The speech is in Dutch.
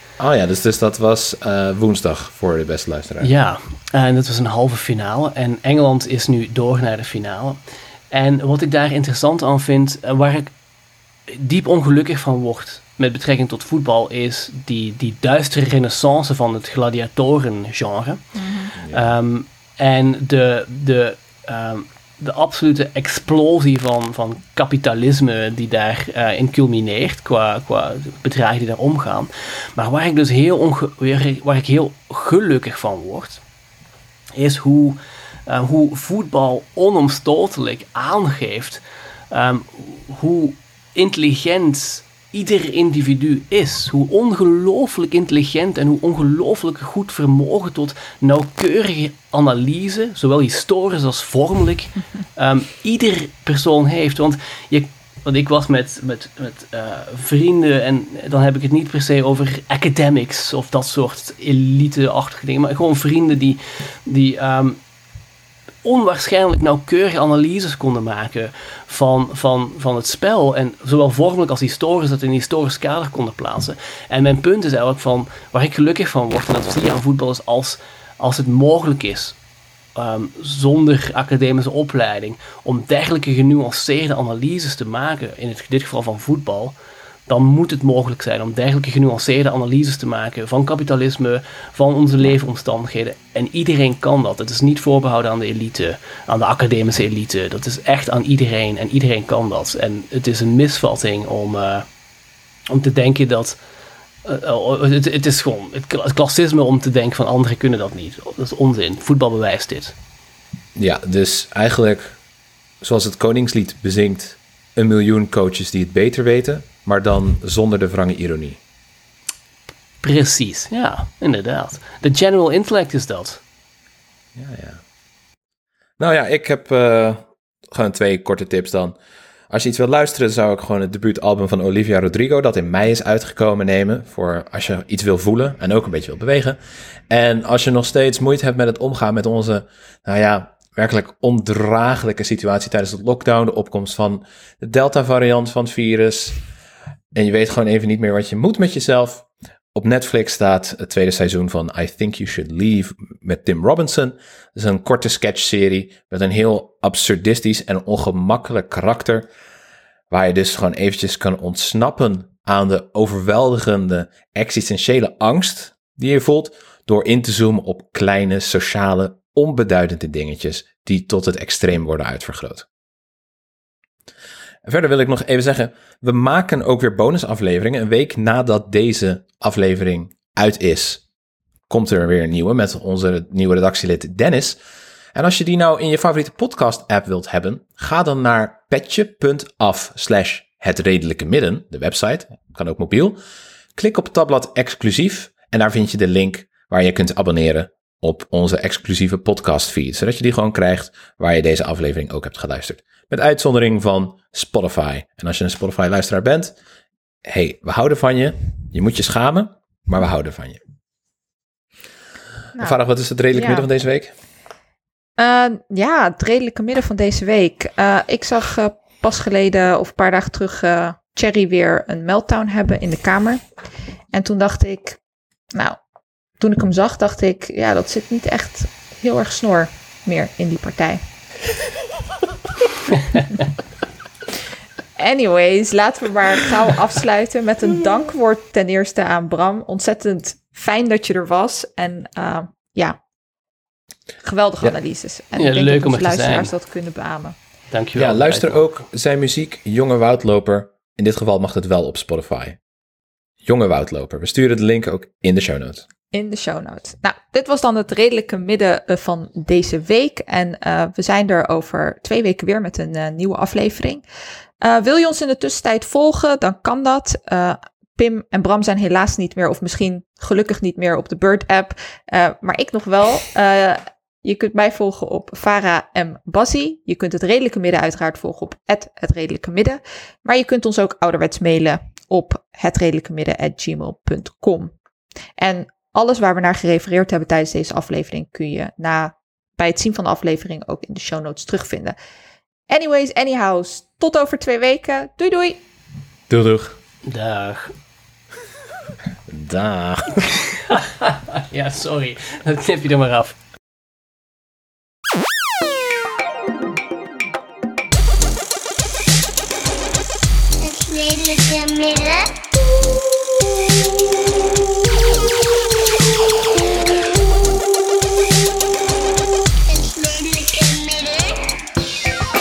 oh ja, dus, dus dat was eh, woensdag voor de beste luisteraar. Ja, en dat was een halve finale. En Engeland is nu door naar de finale. En wat ik daar interessant aan vind, eh, waar ik diep ongelukkig van word met betrekking tot voetbal, is die, die duistere renaissance van het gladiatoren-genre. Ehm, en de, de, ehm, de absolute explosie van, van kapitalisme die daarin in culmineert, qua, qua bedragen die daar omgaan. Maar waar ik dus heel, onge- waar ik- waar ik heel gelukkig van word, is hoe, eh, hoe voetbal onomstotelijk aangeeft ehm, hoe intelligent ieder individu is. Hoe ongelooflijk intelligent en hoe ongelooflijk goed vermogen tot nauwkeurige analyse, zowel historisch als vormelijk, ehm, ieder persoon heeft. Want je want ik was met, met, met eh, vrienden en dan heb ik het niet per se over academics of dat soort elite-achtige dingen, maar gewoon vrienden die, die ehm, onwaarschijnlijk nauwkeurige analyses konden maken van, van, van het spel. En zowel vormelijk als historisch dat in een historisch kader konden plaatsen. En mijn punt is eigenlijk van, waar ik gelukkig van word, en dat zie je aan voetbal, is als, als het mogelijk is, ehm, zonder academische opleiding, om dergelijke genuanceerde analyses te maken, in het, dit geval van voetbal, dan moet het mogelijk zijn om dergelijke genuanceerde analyses te maken van kapitalisme, van onze leefomstandigheden. En iedereen kan dat. Het is niet voorbehouden aan de elite, aan de academische elite. Dat is echt aan iedereen en iedereen kan dat. En het is een misvatting om, eh, om te denken dat. eh, oh, het, het is gewoon het, kla- het klassisme om te denken van anderen kunnen dat niet. Dat is onzin. Voetbal bewijst dit. Ja, dus eigenlijk zoals het Koningslied bezingt, een miljoen coaches die het beter weten, maar dan zonder de wrange ironie. Precies, ja, inderdaad. De general intellect is dat. Ja, ja. Nou ja, ik heb eh, gewoon twee korte tips dan. Als je iets wilt luisteren, zou ik gewoon het debuutalbum van Olivia Rodrigo, dat in mei is uitgekomen, nemen. Voor als je iets wil voelen en ook een beetje wil bewegen. En als je nog steeds moeite hebt met het omgaan met onze, nou ja, werkelijk ondraaglijke situatie tijdens de lockdown, de opkomst van de Delta-variant van het virus. En je weet gewoon even niet meer wat je moet met jezelf. Op Netflix staat het tweede seizoen van I Think You Should Leave met Tim Robinson. Dat is een korte sketchserie met een heel absurdistisch en ongemakkelijk karakter. Waar je dus gewoon eventjes kan ontsnappen aan de overweldigende existentiële angst die je voelt. Door in te zoomen op kleine, sociale, onbeduidende dingetjes die tot het extreem worden uitvergroot. Verder wil ik nog even zeggen, we maken ook weer bonusafleveringen. Een week nadat deze aflevering uit is, komt er weer een nieuwe met onze nieuwe redactielid Dennis. En als je die nou in je favoriete podcast-app wilt hebben, ga dan naar petje.af slash het redelijke midden, de website, kan ook mobiel. Klik op het tabblad exclusief en daar vind je de link waar je kunt abonneren op onze exclusieve podcastfeed, zodat je die gewoon krijgt waar je deze aflevering ook hebt geluisterd. Met uitzondering van Spotify. En als je een Spotify-luisteraar bent, hey, we houden van je. Je moet je schamen, maar we houden van je. Nou, Farah, wat is het redelijke ja. midden van deze week? Eh, ja, het redelijke midden van deze week. Eh, ik zag eh, pas geleden of een paar dagen terug Cherry weer een meltdown hebben in de kamer. En toen dacht ik, nou, toen ik hem zag, dacht ik, ja, dat zit niet echt heel erg snor meer in die partij. Anyways, laten we maar gauw afsluiten met een dankwoord ten eerste aan Bram. Ontzettend fijn dat je er was. En eh, ja, geweldige Ja. analyses. En Ja, ik denk leuk dat om er luisteraars zijn. dat kunnen beamen. Dankjewel. Ja, luister ook zijn muziek, Jonge Woudloper. In dit geval mag het wel op Spotify. Jonge Woudloper. We sturen de link ook in de show notes. In de show notes. Nou, dit was dan het redelijke midden eh, van deze week. En eh, we zijn er over twee weken weer met een eh, nieuwe aflevering. Wil je ons in de tussentijd volgen, dan kan dat. Pim en Bram zijn helaas niet meer, of misschien gelukkig niet meer op de Bird-app. Eh, maar ik nog wel. Je kunt mij volgen op Farah M. Bassi. Je kunt het redelijke midden uiteraard volgen op het redelijke midden. Maar je kunt ons ook ouderwets mailen op hetredelijkemidden.gmail.com. En alles waar we naar gerefereerd hebben tijdens deze aflevering kun je na, bij het zien van de aflevering ook in de show notes terugvinden. Anyways, anyhows, tot over twee weken. Doei doei! Doeg, doeg. Dag. Dag. Ja, sorry. Dat knip je er maar af. Het midden.